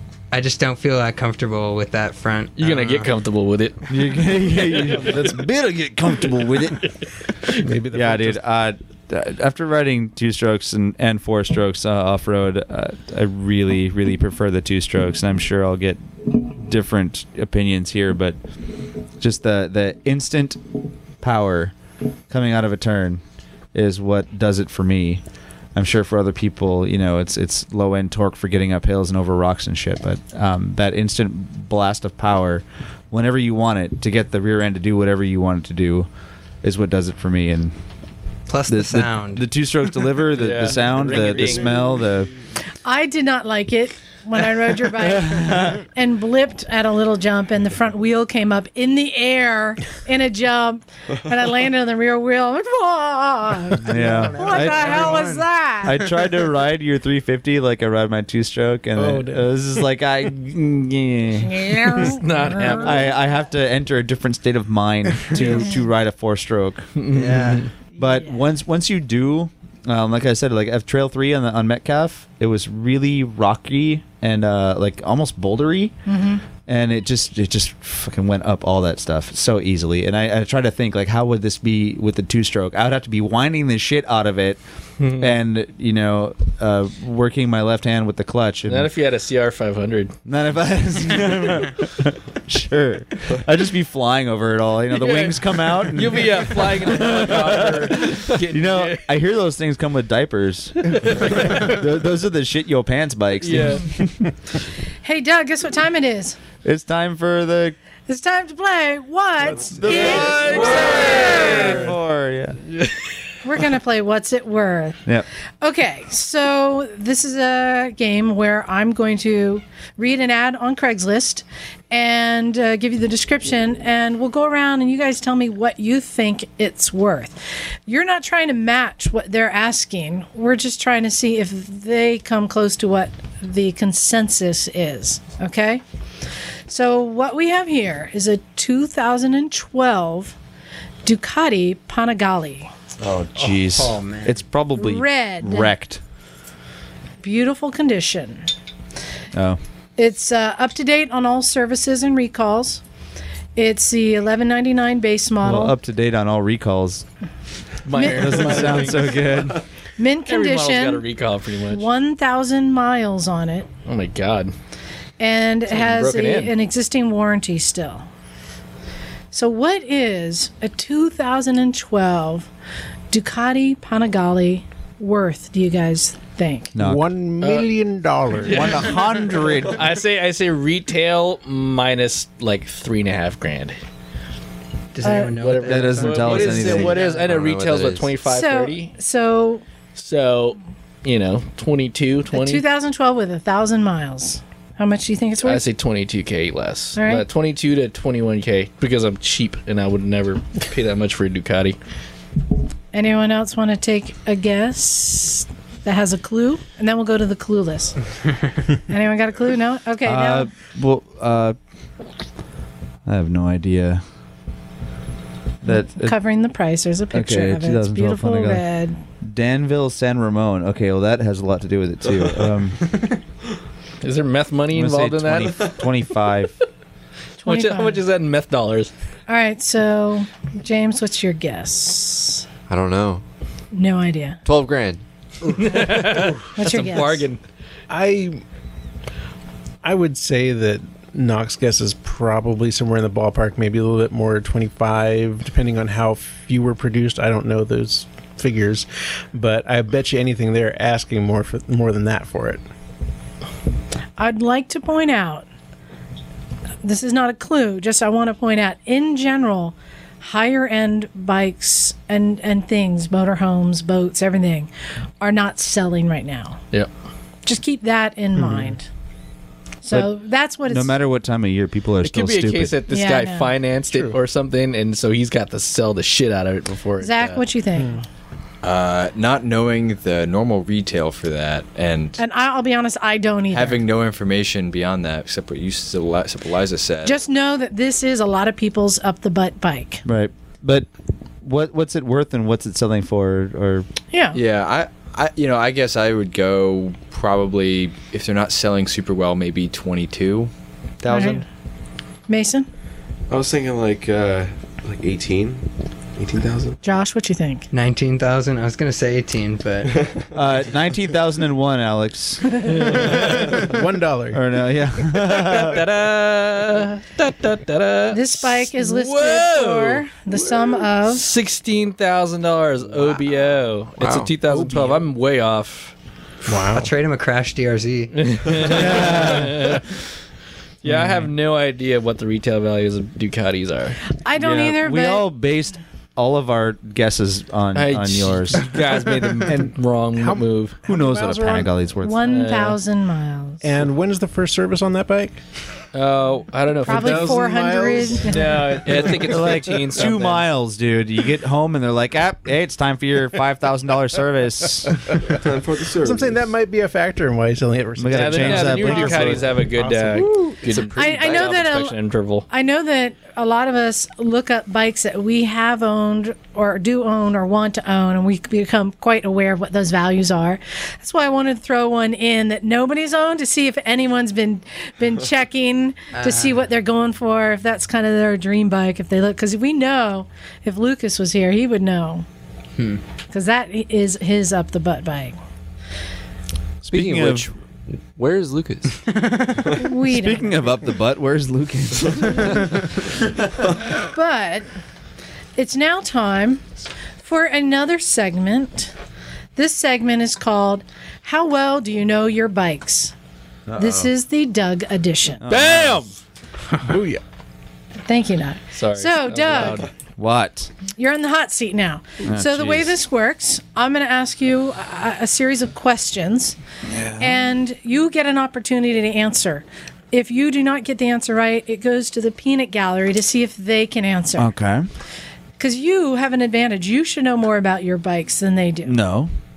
I just don't feel that comfortable with that front. uh, You're I gonna don't get know. comfortable with it. You- yeah, you- That's better get comfortable with it. Maybe the yeah, front dude. Uh, th- after riding two strokes and, and four strokes uh, off road, uh, I really, really prefer the two strokes, and I'm sure I'll get different opinions here, but just the the instant power coming out of a turn is what does it for me. I'm sure for other people, you know, it's it's low end torque for getting up hills and over rocks and shit, but um, that instant blast of power, whenever you want it, to get the rear end to do whatever you want it to do, is what does it for me. And plus the, sound. the, two strokes deliver the, Yeah. the sound, the, the Ring-a-ding. smell, the I did not like it when I rode your bike and blipped at a little jump, and the front wheel came up in the air in a jump, and I landed on the rear wheel. What yeah. the I- hell was that? I tried to ride your 350 like I ride my two stroke, and Oh, it, dude. it was just like I, yeah. it's not happening. I, I have to enter a different state of mind to to ride a four stroke. yeah. But Yeah. once once you do, um, like I said, like F Trail Three on the, on Metcalf, it was really rocky and uh, like almost bouldery, and it just it just fucking went up all that stuff so easily. And I, I try to think like how would this be with the two stroke? I would have to be winding the shit out of it, Mm-hmm. and you know, uh, working my left hand with the clutch. And Not if you had a CR 500. not if I. sure, I'd just be flying over it all. You know, the Yeah. wings come out. And, You'll be uh, flying in a helicopter. getting- you know, I hear those things come with diapers. Th- those are the shit your pants bikes. yeah. Hey, Doug, guess what time it is? It's time for the It's time to play What's It's It's Word? Four, yeah. We're gonna play What's It Worth. Yep. Okay, so this is a game where I'm going to read an ad on Craigslist and uh, give you the description, and we'll go around and you guys tell me what you think it's worth. You're not trying to match what they're asking, we're just trying to see if they come close to what the consensus is, okay? So, what we have here is a 2012 Ducati Panigale. Oh jeez. Oh, man. It's probably Red. wrecked. Beautiful condition. Oh. It's uh, up to date on all services and recalls. It's the 1199 base model, Well, up to date on all recalls. Minor, Doesn't minor sound thing. so good. mint Every model's got a condition, recall, pretty much. 1,000 miles on it, Oh my god. and it has broken a, in. an existing warranty still. So, what is a 2012 Ducati Panigale worth, do you guys think? No. One million dollars. One hundred. I say I say retail minus like three and a half grand. Does anyone know? whatever what that that is? doesn't tell what us is it? anything. What is? I know don't know what retail's that what is. twenty five So, thirty. so So, you know, 22, a 20. 2012 with a 1,000 miles. How much do you think it's I worth? say 22k less. All right. Uh, 22 to 21k because I'm cheap and I would never pay that much for a Ducati. Anyone else want to take a guess that has a clue? And then we'll go to the clueless. Anyone got a clue? No? Okay, Uh, no. well, uh, I have no idea. That uh, it- Covering the price. There's a picture Okay, of it. It's 2012 beautiful Panigale. red. Danville San Ramon. Okay, well that has a lot to do with it too. Um, Is there meth money I'm gonna involved in say that? 20 Twenty-five. How much- how 25. much is that in meth dollars? All right, so James, what's your guess? I don't know. No idea. Twelve grand. What's your a guess? bargain. I I would say that Knox guess is probably somewhere in the ballpark, maybe a little bit more, twenty five, depending on how few were produced. I don't know those figures, but I bet you anything they're asking more for more than that for it. I'd like to point out this is not a clue, just I want to point out in general, higher end bikes and, and things, motorhomes, boats, everything, are not selling right now. Yep. just keep that in mind. So that's what it's. Mm-hmm. no matter what time of year, people are It still could be stupid. a case that this Yeah, I know. guy financed it or something, and so he's got to sell the shit out of it before. it, Zach, uh, what you think? Uh, not knowing the normal retail for that and And I, I'll be honest, I don't either. having no information beyond that except what you except what Eliza said. just know that this is a lot of people's up the butt bike. right, but what what's it worth and what's it selling for? Or Yeah. yeah, I, I you know I guess I would go probably if they're not selling super well, maybe twenty two thousand. Right. Mason, I was thinking like uh, like 18, 18,000. Josh, what you think? 19,000? I was going to say 18, but uh, nineteen thousand and one, Alex. One dollar. Or no, yeah. Da-da, da-da-da-da. This bike is listed Whoa! for the sum of. Sixteen thousand dollars OBO. It's a 2012. I'm way off. Wow. I'll trade him a Crash DRZ. Yeah, I have no idea what the retail values of Ducatis are. I don't Yeah, either, We but all based all of our guesses on I- on yours. You guys made the wrong move. Who knows what miles a are on? Panigale's worth? one thousand miles. And when's the first service on that bike? Oh, I don't know. Probably 15,000? four hundred. No, I think it's like 15 two something. miles, dude. You get home and they're like, ah, hey, it's time for your five thousand dollar service. Time for the service. Something that might be a factor in why he's only at We gotta Yeah, the, change yeah, the that new blinker Ducatis fluid. have a good, uh, good I- I know that a- inspection interval. I know that a lot of us look up bikes that we have owned or do own or want to own, and we become quite aware of what those values are. That's why I wanted to throw one in that nobody's owned to see if anyone's been been checking to see what they're going for, if that's kind of their dream bike, if they look. Because we know if Lucas was here, he would know. Because that is his up the butt bike. Speaking, Speaking of, of- which, where is Lucas? We don't. Speaking of up the butt, where's Lucas? But it's now time for another segment. This segment is called How Well Do You Know Your Bikes? This is the Doug Oh. edition. Bam! Thank you, Doug. Sorry. So, That was Doug, loud. Oh, What? You're in the hot seat now. so the way geez. this works, I'm going to ask you a, a series of questions, and you get an opportunity to answer. If you do not get the answer right, it goes to the peanut gallery to see if they can answer. Oh. Okay. Because you have an advantage. You should know more about your bikes than they do. No.